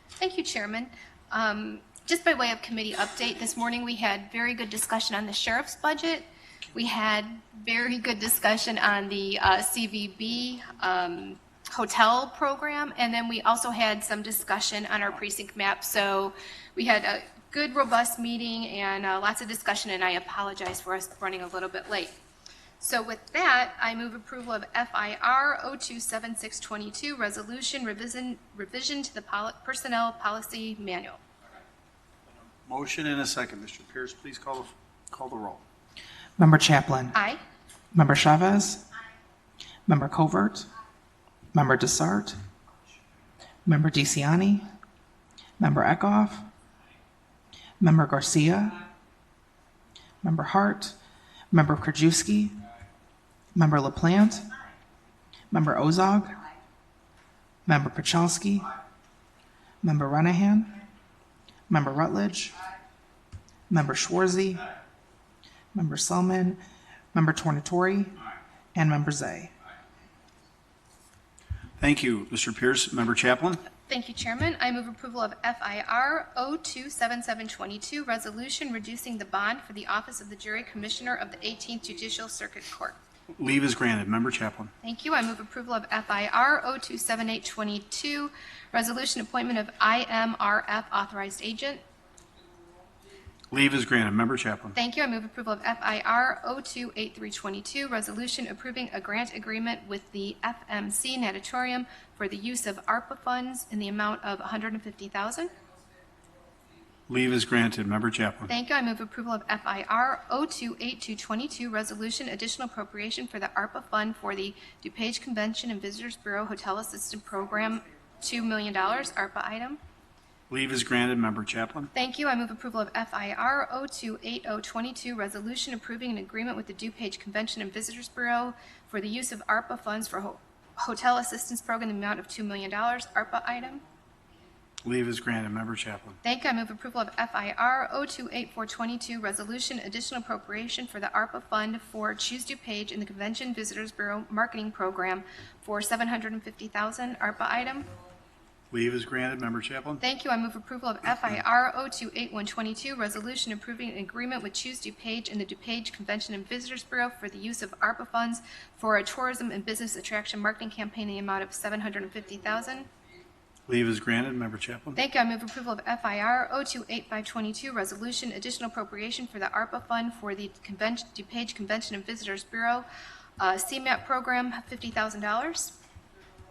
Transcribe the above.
Thank you, Chairman. Um, Just by way of committee update, this morning we had very good discussion on the sheriff's budget. We had very good discussion on the uh, CVB um, hotel program, and then we also had some discussion on our precinct map. So we had a good, robust meeting and uh, lots of discussion, and I apologize for us running a little bit late. So with that, I move approval of FIR 027622, Resolution Revision, Revision to the Pol- Personnel Policy Manual. Motion and a second. Mr. Pierce, please call, the call the roll. Member Chaplin. Aye. Member Chavez. Member Covert. Member Desart. Member DeCiani. Member Eckhoff. Member Garcia. Member Hart. Member Krajewski. Member LaPlante. Member Ozog. Member Pachowski. Member Renahan. Member Rutledge. Member Schwarzy. Member Selman, Member Tornatori, and Member Zay. Thank you, Mr. Pierce. Member Chaplin? Thank you, Chairman. I move approval of FIR 027722, Resolution Reducing the Bond for the Office of the Jury Commissioner of the 18th Judicial Circuit Court. Leave is granted. Member Chaplin. Thank you. I move approval of FIR 027822, Resolution Appointment of IMRF Authorized Agent. Leave is granted. Member Chaplin. Thank you. I oh move approval of FIR 028322, resolution approving a grant agreement with the FMC Natatorium for the use of ARPA funds in the amount of $150,000. Leave is granted. Member Chaplin. Thank you. I oh move approval of FIR 028222, resolution additional appropriation for the ARPA fund for the DuPage Convention and Visitors Bureau Hotel Assistant Program, $2 million ARPA item. Leave is granted. Member Chaplin. Thank you. I oh move approval of FIR 028022, resolution approving an agreement with the DuPage Convention and Visitors Bureau for the use of ARPA funds for ho- hotel assistance program in the amount of $2 million, ARPA item. Leave is granted. Member Chaplin. Thank you. I oh move approval of FIR 028422, resolution additional appropriation for the ARPA fund for Choose DuPage and the Convention Visitors Bureau Marketing Program for $750,000, ARPA item. Leave is granted. Member Chaplin. Thank you. I move approval of FIR 028122, resolution approving an agreement with Choose DuPage and the DuPage Convention and Visitors Bureau for the use of ARPA funds for a tourism and business attraction marketing campaign in the amount of 750000 Leave is granted. Member Chaplin. Thank you. I move approval of FIR 028522, resolution additional appropriation for the ARPA fund for the convention, DuPage Convention and Visitors Bureau, uh, CMAP program, $50,000.